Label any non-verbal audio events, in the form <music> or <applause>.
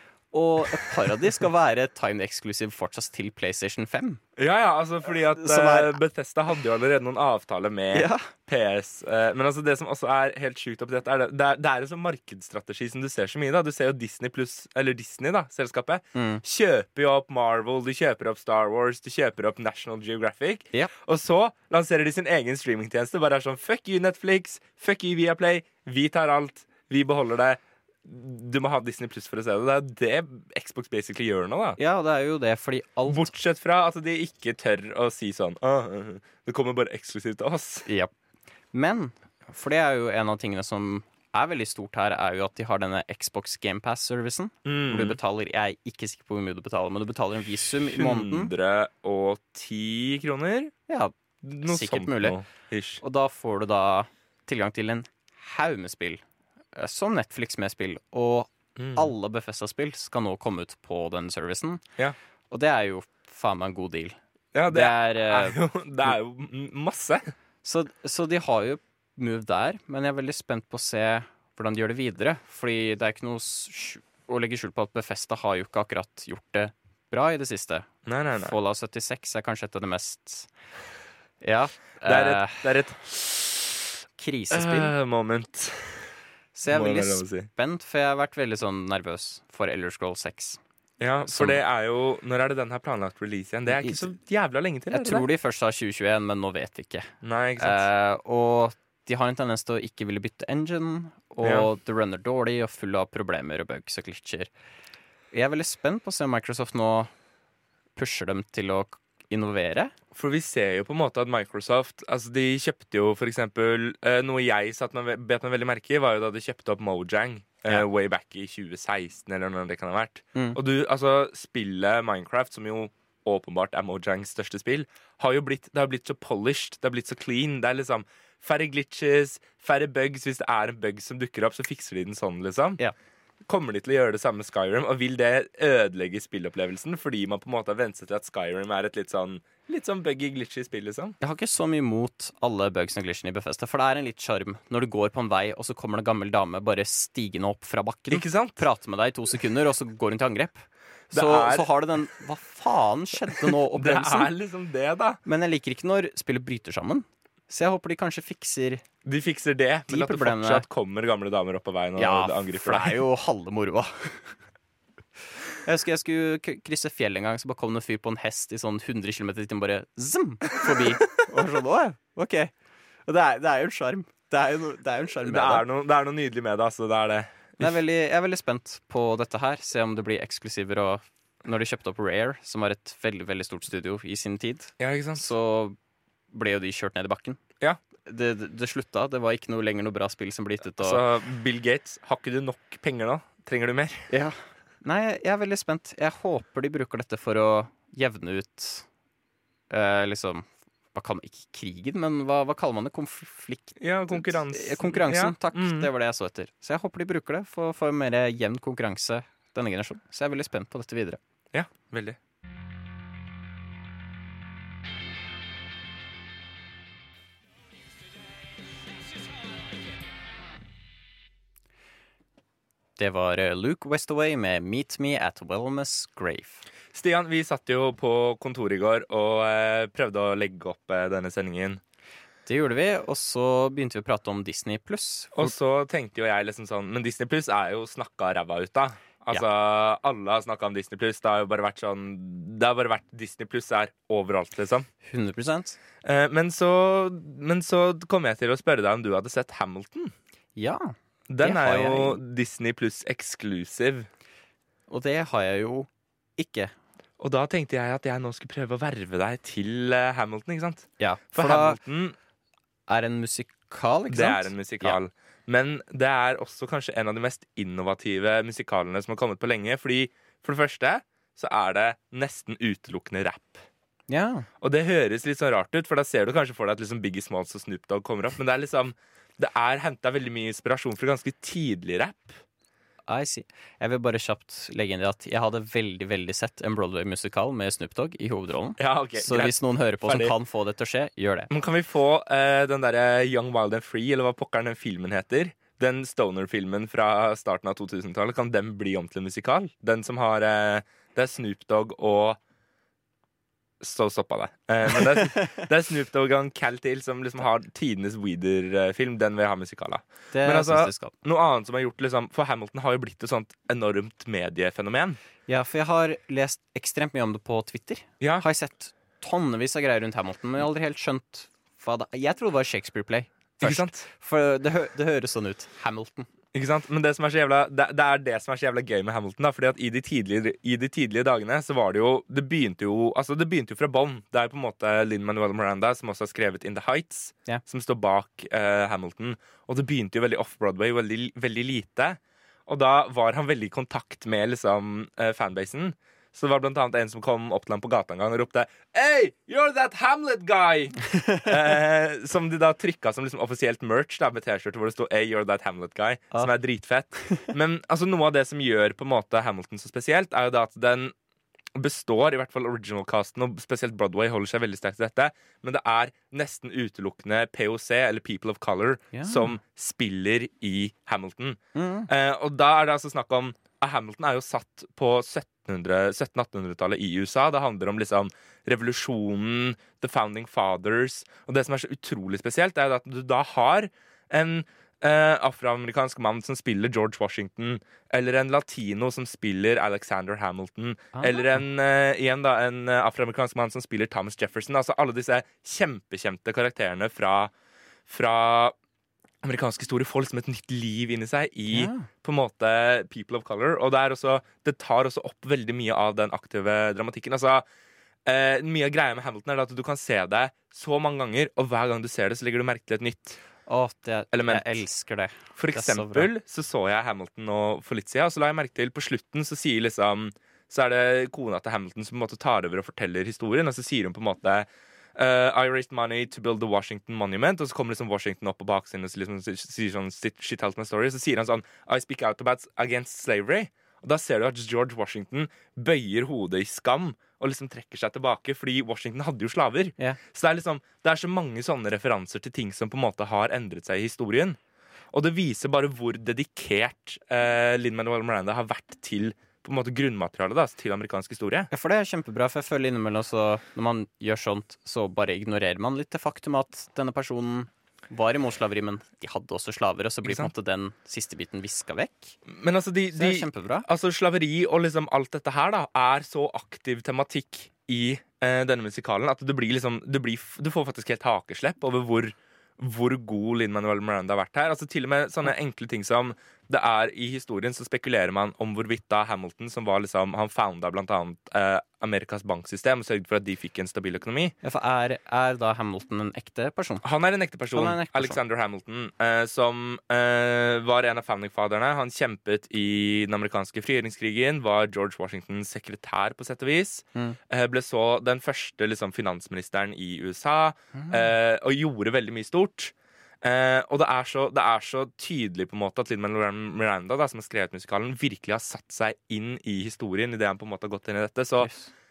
Og et par av de skal være time exclusive fortsatt til PlayStation 5. Ja, ja, altså fordi at er- eh, Bethesda hadde jo allerede noen avtaler med Ja. PS. eh, men altså det som også er helt sjukt oppi dette, er det, det, er, det er en sånn markedsstrategi som du ser så mye. da Du ser jo Disney pluss, eller Disney, da, selskapet, Mm. kjøper jo opp Marvel, de kjøper opp Star Wars, de kjøper opp National Geographic. Ja. Og så lanserer de sin egen streamingtjeneste. Bare er sånn fuck you, Netflix, fuck you, Viaplay, vi tar alt, vi beholder det. Du må ha Disney pluss for å se det. Det er det Xbox basically gjør nå, da. Ja, det er jo det, fordi alt Bortsett fra at de ikke tør å si sånn «Åh, øh, Det kommer bare eksklusivt til oss. Ja. Men, for det er jo en av tingene som er veldig stort her, er jo at de har denne Xbox GamePass-servicen. Hvor du betaler Jeg er ikke sikker på hvor mye du betaler, men du betaler en visum i måneden. 110 kroner? Ja, Noe Sikkert mulig. noe. Og da får du da tilgang til en haug med spill. Eh, Som Netflix med spill. Og Mm. alle Befesta-spill skal nå komme ut på den servicen. Ja. Og det er jo faen meg en god deal. Ja, det, Det er, eh, er jo, det er jo masse. Så, så de har jo move der, men jeg er veldig spent på å se hvordan de gjør det videre. Fordi det er ikke noe å legge skjul på at Befesta har jo ikke akkurat gjort det bra i det siste. Nei, nei, nei. Fallout 76 er kanskje et av det mest Ja. Det er eh, et, det er et krisespill. Uh, moment. Så jeg er veldig si. spent, for jeg har vært veldig sånn nervøs for Elder Scroll 6. Ja, Som- for det er jo Når er det den her planlagt release igjen? Det er ikke så jævla lenge til. Jeg det tror det? de først sa 2021, men nå vet vi ikke. Nei, ikke sant. Eh, og de har en tendens til å ikke ville bytte engine, og Ja. det runner dårlig og full av problemer og bugs og glitcher. Jeg er veldig spent på å se om Microsoft nå pusher dem til å innovere. For vi ser jo på en måte at Microsoft Altså De kjøpte jo for eksempel eh, Noe jeg satt meg, bet meg veldig merke i, var jo da de kjøpte opp Mojang. eh, Ja. way back i 2016, eller når det kan ha vært. Mm. Og du, altså Spillet Minecraft, som jo åpenbart er Mojangs største spill, har jo blitt, det har blitt så polished, det har blitt så clean. Det er liksom færre glitches, færre bugs. Hvis det er en bug som dukker opp, så fikser de den sånn, liksom. Ja. Kommer de til å gjøre det samme med Skyrim, og vil det ødelegge spillopplevelsen fordi man på en måte har vent seg til at Skyrim er et litt sånn Litt sånn buggy, glitchy spill, liksom? Jeg har ikke så mye imot alle bugs og glitchene i Befesta, for det er en litt sjarm når du går på en vei, og så kommer det en gammel dame bare stigende opp fra bakken. Ikke sant? Prater med deg i to sekunder, og så går hun til angrep. Så, er- så har du den Hva faen skjedde nå? <laughs> Det opplevelsen. er liksom det, da. Men jeg liker ikke når spillet bryter sammen. Så jeg håper de kanskje fikser De fikser det, De men at det fortsatt kommer gamle damer opp på veien og Ja, angriper for det er jo halve moroa. Jeg husker jeg skulle krysse fjell en gang, så bare kom det en fyr på en hest i sånn 100 km i timen bare zoom, forbi. Og sånn, å ok. Og det er, det er jo en sjarm. Det er jo det er jo en sjarm med Det det. er, noe, det er noe nydelig med det, altså. Det er det. Jeg er, veldig, jeg er veldig spent på dette her. Se om det blir eksklusiver. Og når de kjøpte opp Rare, som var et veldig veldig stort studio i sin tid, Ja, så ble jo de kjørt ned i bakken. Ja. Det, det, det slutta. Det var ikke noe lenger noe bra spill som ble ut. Og, Så Bill Gates, har ikke du nok penger nå? Trenger du mer? Ja. Nei, jeg- er veldig spent. Jeg håper de bruker dette for å jevne ut eh, liksom hva kan, Ikke krigen, men hva, hva kaller man det? Konflikt... Ja, konkurranse. Konkurransen, Ja. takk. Mm. Det var det jeg så etter. Så jeg håper de bruker det for få mer jevn konkurranse denne generasjonen. Så jeg er veldig spent på dette videre. Ja, veldig. Det var eh, Luke Westaway med 'Meet Me at Wellness Grave'. Stian, vi satt jo på kontoret i går og eh, prøvde å legge opp eh, denne sendingen. Det gjorde vi, og så begynte vi å prate om Disney pluss. Og så tenkte jo jeg liksom sånn Men Disney Pluss er jo snakka ræva ut av. Altså, alle har snakka om Disney Pluss. Det har jo bare vært sånn Det har bare vært Disney Pluss er overalt, liksom. 100 Eh, men, så, men så kom jeg til å spørre deg om du hadde sett Hamilton. Ja. Den er jo Disney Pluss exclusive. Og det har jeg jo ikke. Og da tenkte jeg at jeg nå skulle prøve å verve deg til eh, Hamilton, ikke sant? Ja, For, For da Hamilton, er en musikal, ikke det sant? er en musikal. Men det er også kanskje en av de mest innovative musikalene som har kommet på lenge. Fordi for det første så er det nesten utelukkende rap. Ja. Og det høres litt sånn rart ut, for da ser du kanskje for deg at liksom Biggie Smalls og Snoop Dogg kommer opp. Men det er liksom Det er henta veldig mye inspirasjon fra ganske tidlig rap. I see. Jeg vil bare kjapt legge inn det at jeg hadde veldig veldig sett en Broadway-musikal med Snoop Dogg i hovedrollen. Ja, okay, så greit. hvis noen hører på Ferdig. som kan få det til å skje, gjør det. Men kan vi få uh, den derre Young Wild and Free, eller hva pokkeren den filmen heter? Den stoner-filmen fra starten av 2000-tallet, kan den bli om til en musikal? Den som har uh, Det er Snoop Dogg og Så stoppa det. Eh, men det er, <laughs> det er Snoop Dogg og Cal Till som liksom har tidenes Weeder-film. Den vil jeg ha musikal av. Men altså-. Noe annet som har gjort liksom For Hamilton har jo blitt et sånt enormt mediefenomen. Ja, for jeg har lest ekstremt mye om det på Twitter. Ja, Har jeg sett tonnevis av greier rundt Hamilton, men jeg har aldri helt skjønt hva det Jeg trodde det var Shakespeare-play. ikke først. For det, hø det høres sånn ut. Hamilton. Ikke sant? Men det, som er så jævla, det, det er det som er så jævla gøy med Hamilton. Da, fordi at i de, tidlige, I de tidlige dagene så var det jo Det begynte jo Altså det begynte jo fra bånn. Det er jo på en måte Lin Manuel Miranda som også har skrevet In The Heights, Ja. som står bak uh, Hamilton. Og det begynte jo veldig off-Broadway, veldig, veldig lite. Og da var han veldig i kontakt med liksom uh, fanbasen. Så det var blant annet en som kom opp til ham på gata en gang og ropte Hey, you're that Hamlet guy! <laughs> eh, som de da trykka som liksom offisielt merch da, med T-skjorte hvor det sto Hey, you're that Hamlet guy. Ah. Som er dritfett. Men altså, noe av det som gjør på en måte Hamilton så spesielt, er jo da at den består, i hvert fall original-casten, og spesielt Broadway holder seg veldig sterkt til dette, men det er nesten utelukkende POC, eller People of Color, yeah. som spiller i Hamilton. Mm. Eh, og da er det altså snakk om Hamilton er jo satt på 1700 1700-1800-tallet i USA. Det handler om liksom revolusjonen, The Founding Fathers. Og det som er så utrolig spesielt, er at du da har en eh, afroamerikansk mann som spiller George Washington, eller en latino som spiller Alexander Hamilton, Ah. eller en, eh, igjen da, en eh, afroamerikansk mann som spiller Thomas Jefferson. Altså alle disse kjempekjente karakterene fra, fra amerikansk historie får liksom et nytt liv inni seg i Ja. på en måte People of Color. Og det, er også, det tar også opp veldig mye av den aktive dramatikken. Altså, eh, mye av greia med Hamilton er at du kan se det så mange ganger, og hver gang du ser det, så legger du merke til et nytt. Å, det, Element. jeg elsker det. For er så eksempel så, så jeg Hamilton nå for litt siden, og så la jeg merke til på slutten så sier liksom Så er det kona til Hamilton som på en måte tar over og forteller historien, og så sier hun på en måte Uh, I raised money to build the Washington Monument. Og så kommer liksom Washington opp på baksiden og liksom sier sånn shit, tells my story. Så sier han sånn I speak out about against slavery. Og da ser du at George Washington bøyer hodet i skam og liksom trekker seg tilbake, fordi Washington hadde jo slaver. Yeah. Så det er liksom Det er så mange sånne referanser til ting som på en måte har endret seg i historien. Og det viser bare hvor dedikert uh, Lin Manuel Miranda har vært til på en måte grunnmaterialet da, til amerikansk historie. Ja, for det er kjempebra, for jeg føler innimellom så når man gjør sånt, så bare ignorerer man litt det faktum at denne personen var imot slaveri, men de hadde også slaver, og så blir på en måte den siste biten viska vekk. Men altså, de, de. Altså Slaveri og liksom alt dette her da er så aktiv tematikk i eh, denne musikalen at du blir liksom du, blir, du får faktisk helt hakeslepp over hvor, hvor god Lin Manuel Miranda har vært her. Altså Til og med sånne enkle ting som det er i historien så spekulerer man om hvorvidt da Hamilton, som var liksom Han founda blant annet eh, Amerikas banksystem og sørget for at de fikk en stabil økonomi. Ja, for er, er da Hamilton en ekte person? Han er en ekte person. Er en ekte person. Alexander Hamilton, eh, som eh, var en av founding-faderne. Han kjempet i den amerikanske frigjøringskrigen, var George Washingtons sekretær, på sett og vis. Mm. Eh, ble så den første liksom, finansministeren i USA, Mm. eh, og gjorde veldig mye stort. Eh, og det er, så, det er så tydelig på en måte at Linn Manuel Miranda, da, som har skrevet musikalen, virkelig har satt seg inn i historien idet han på en måte har gått inn i dette. Så Yes.